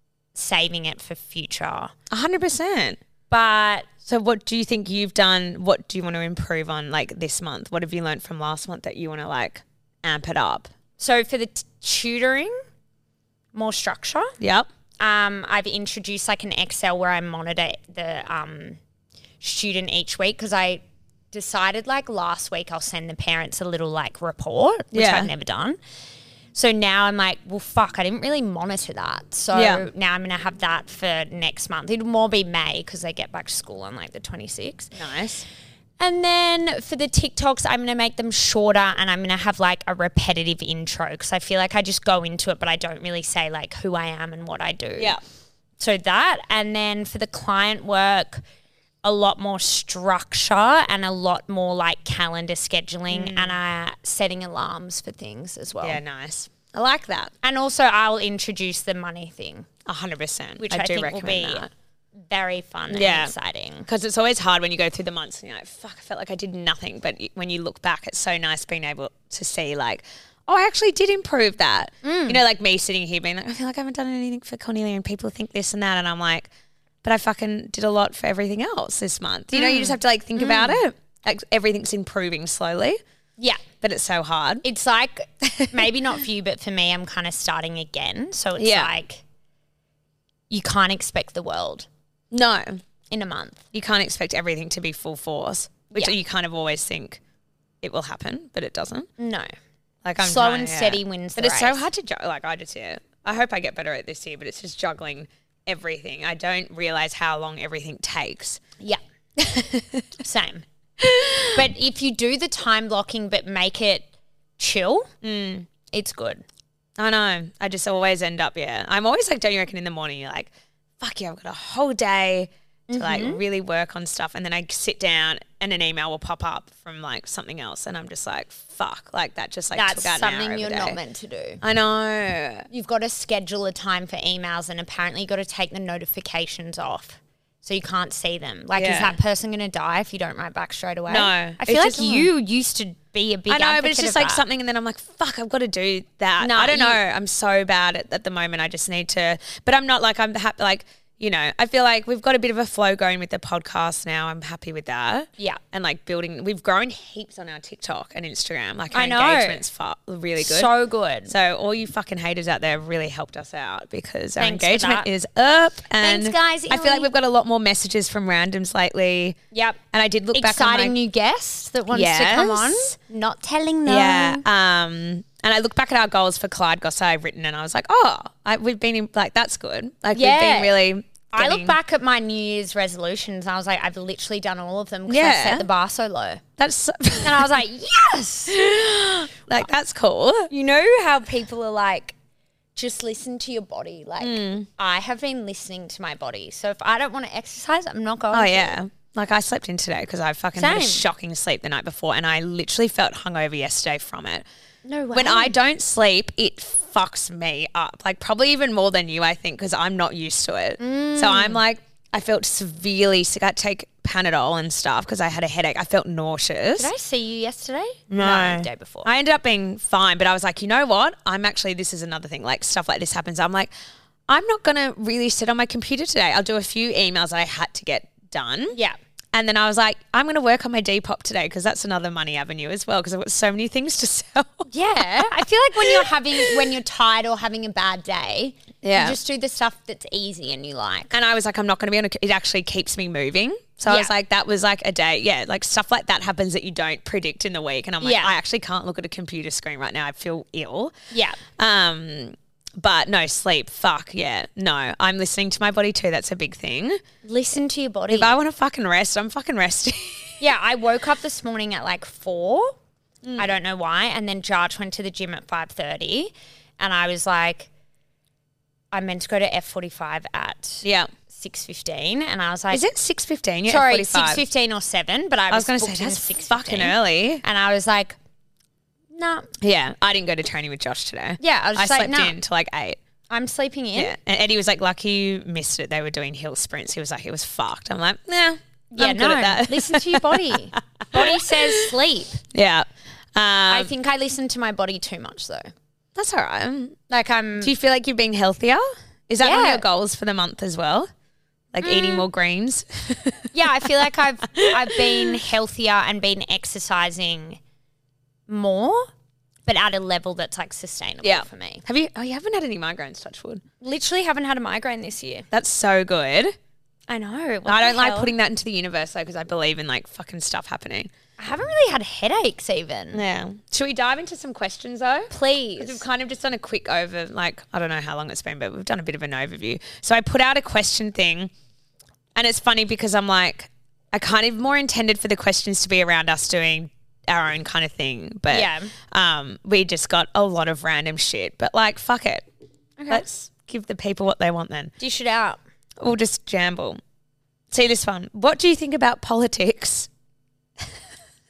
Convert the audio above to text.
saving it for future. hundred percent. But So, what do you think you've done? What do you want to improve on, like this month? What have you learned from last month that you want to like amp it up? so for the t- tutoring, more structure. Yep. um, I've introduced like an Excel where I monitor the um, student each week because I decided like last week I'll send the parents a little like report, which Yeah. I've never done. So now I'm like, well, fuck, I didn't really monitor that. So Yeah. now I'm going to have that for next month. It'll more be May because they get back to school on like the 26th. Nice. And then for the TikToks, I'm going to make them shorter and I'm going to have like a repetitive intro because I feel like I just go into it, but I don't really say like who I am and what I do. Yeah. So that, and then for the client work, a lot more structure and a lot more like calendar scheduling and uh, setting alarms for things as well. Mm. Yeah. Nice. I like that. And also, I'll introduce the money thing, hundred percent. which I, think will be very fun Yeah. and exciting. because it's always hard when you go through the months and you're like, fuck, I felt like I did nothing. But y- when you look back, it's so nice being able to see like, oh, I actually did improve that. Mm. You know, like me sitting here being like, I feel like I haven't done anything for Cornelia and people think this and that, and I'm like, but I fucking did a lot for everything else this month. You know, you Mm. just have to like think about it. Like everything's improving slowly, Yeah. but it's so hard. It's like, maybe not for you, but for me, I'm kind of starting again. So it's Yeah. like, you can't expect the world No, in a month. you can't expect everything to be full force, which Yeah. you kind of always think it will happen, but it doesn't. No. Like I'm Slow trying- and yeah. steady wins But the it's so race. hard to juggle. Like I just yeah, I I hope I get better at this year, but it's just juggling everything. I don't realize how long everything takes. Yeah. Same. But if you do the time blocking but make it chill, Mm. it's good. I know. I just always end up, yeah. I'm always like, don't you reckon in the morning, you're like, fuck yeah, I've got a whole day to like Mm-hmm. really work on stuff. And then I sit down and an email will pop up from like something else. And I'm just like, fuck, like that just like That's took out an hour something of a you're day. not meant to do. I know. You've got to schedule a time for emails and apparently you've got to take the notifications off so you can't see them. Like, is Yeah. that person going to die if you don't write back straight away? No, I it's feel like just- you used to be a big I know, but advocate it's just of like that. something, and then I'm like, fuck, I've got to do that. No, I don't you- know. I'm so bad at, at the moment. I just need to, but I'm not like, I'm happy, like, you know, I feel like we've got a bit of a flow going with the podcast now. I'm happy with that. Yeah. And like building, we've grown heaps on our TikTok and Instagram. Like, our I know. engagement's far, really good. So good. So all you fucking haters out there have really helped us out because our Thanks for engagement that. is up. And Thanks, guys. I feel Illy. like we've got a lot more messages from randoms lately. Yep. And I did look back on my Exciting new guest that wants to come on. Yes. Not telling them. Yeah. Um, and I look back at our goals for Clyde Goss I've written and I was like, oh, I, we've been in, like, that's good. Like, Yeah. we've been really. I getting- look back at my New Year's resolutions and I was like, I've literally done all of them because I Yeah. set the bar so low. That's so- And I was like, yes. like, that's cool. You know how people are like, just listen to your body. Like, I have been listening to my body. So if I don't want to exercise, I'm not going Oh, to. yeah. Like, I slept in today because I fucking had a Same. shocking sleep the night before and I literally felt hungover yesterday from it. No way. When I don't sleep, it fucks me up. Like, probably even more than you, I think, because I'm not used to it. Mm. So I'm like, I felt severely sick. I take Panadol and stuff because I had a headache. I felt nauseous. Did I see you yesterday? No. the day before. I ended up being fine, but I was like, you know what? I'm actually, this is another thing. Like, stuff like this happens. I'm like, I'm not going to really sit on my computer today. I'll do a few emails that I had to get done. yeah. And then I was like, I'm going to work on my Depop today because that's another money avenue as well because I've got so many things to sell. Yeah. I feel like when you're having, when you're tired or having a bad day, Yeah. you just do the stuff that's easy and you like. And I was like, I'm not going to be on a, it actually keeps me moving. So I was Yeah. like, that was like a day. Yeah. Like stuff like that happens that you don't predict in the week. And I'm like, Yeah. I actually can't look at a computer screen right now. I feel ill. Yeah. Um, but no sleep. Fuck yeah. No, I'm listening to my body too. That's a big thing. Listen to your body. If I want to fucking rest, I'm fucking resting. Yeah, I woke up this morning at like four. I don't know why. And then Jarge went to the gym at five thirty, and I was like, I meant to go to F forty five at yeah. six fifteen, and I was like, Is it six fifteen? Yeah. sorry 45. six fifteen or seven? But I was, I was going to booked say in that's 6:15. fucking early. and I was like, nah, Yeah, I didn't go to training with Josh today. Yeah, I was just like, slept nah. in till like eight. I'm sleeping in. Yeah, and Eddie was like, "Lucky you missed it. They were doing hill sprints." He was like, "It was fucked." I'm like, "Nah, Yeah, I'm no. good at that." listen to your body. body says sleep. yeah, um, I think I listen to my body too much though. that's all right. Like I'm. Do you feel like you've been healthier? Is that one of Yeah. Mm. your goals for the month as well? Like eating more greens? yeah, I feel like I've I've been healthier and been exercising more, but at a level that's like sustainable for me. Have you? Oh, you haven't had any migraines. Touch wood. Literally haven't had a migraine this year. That's so good. I know. what I the don't like hell? putting that into the universe though, because I believe in like fucking stuff happening. I haven't really had headaches even. Yeah. Should we dive into some questions though? We've Please. kind of just done a quick over, like, I don't know how long it's been, but we've done a bit of an overview. So I put out a question thing, and it's funny because I'm like, I kind of more intended for the questions to be around us doing our own kind of thing, but Yeah. um, we just got a lot of random shit. But like, fuck it. Let's give the people what they want then. Dish it out. We'll just jamble. See this one. What do you think about politics?